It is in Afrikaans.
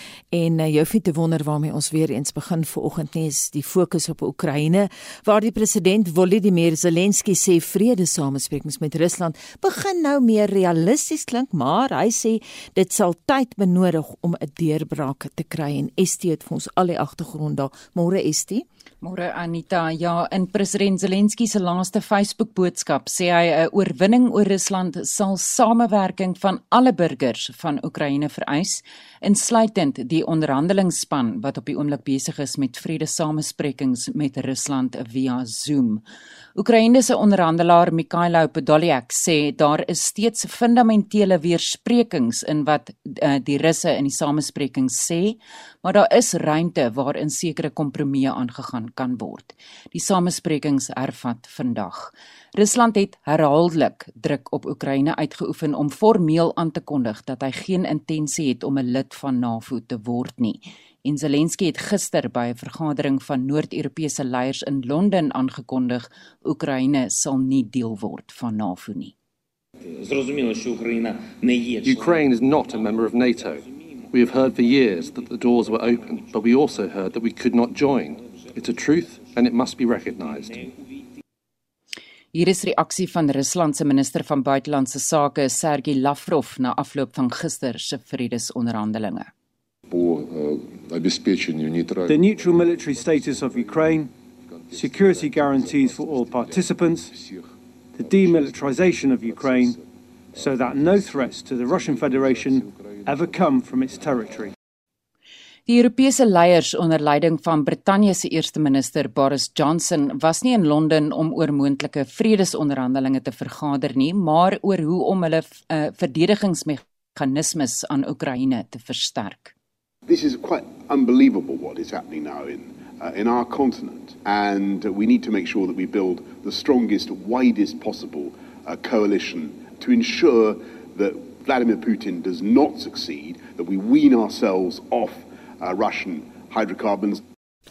en uh, jy hoef te wonder waarmee ons weer eens begin vanoggend nie. Is die fokus op Oekraïne waar die president Volodymyr Zelensky sê vredesamesprekings met Rusland begin nou meer realisties klink, maar hy sê dit sal tyd benodig om 'n deurbraak te kry en ST het vir ons al die agtergrond daar. Môre ST Môre Anita, ja, in president Zelensky se laaste Facebook boodskap sê hy 'n oorwinning oor Rusland sal samewerking van alle burgers van Oekraïne vereis, insluitend die onderhandelingsspan wat op die oomblik besig is met vredesamesprekings met Rusland via Zoom. Oekraïne se onderhandelaar Mikhailo Podolyak sê daar is steeds fundamentele weersprekings in wat uh, die Russe in die samesprekings sê, maar daar is ruimte waarin sekere kompromieë aangegaan kan word. Die samesprekings hervat vandag. Rusland het herhaaldelik druk op Oekraïne uitgeoefen om formeel aan te kondig dat hy geen intensie het om 'n lid van NAVO te word nie. En Zelensky het gister by 'n vergadering van Noord-Europese leiers in Londen aangekondig Oekraïne sal nie deel word van NAVO nie. Ukraine is not a member of NATO. We have heard for years that the doors were open, but we also heard that we could not join. It's a truth and it must be recognized. Hier is reaksie van Rusland se minister van buitelandse sake, Sergey Lavrov, na afloop van gister se vredesonderhandelinge. The neutral military status of Ukraine, security guarantees for all participants, the demilitarization of Ukraine so that no threats to the Russian Federation ever come from its territory. Die Europese leiers onder leiding van Brittanje se eerste minister Boris Johnson was nie in Londen om oor moontlike vredesonderhandelinge te vergader nie, maar oor hoe om hulle uh, verdedigingsmeganismes aan Oekraïne te versterk. This is quite unbelievable what is happening now in uh, in our continent and we need to make sure that we build the strongest widest possible uh, coalition to ensure that Vladimir Putin does not succeed that we wean ourselves off uh, Russian hydrocarbons.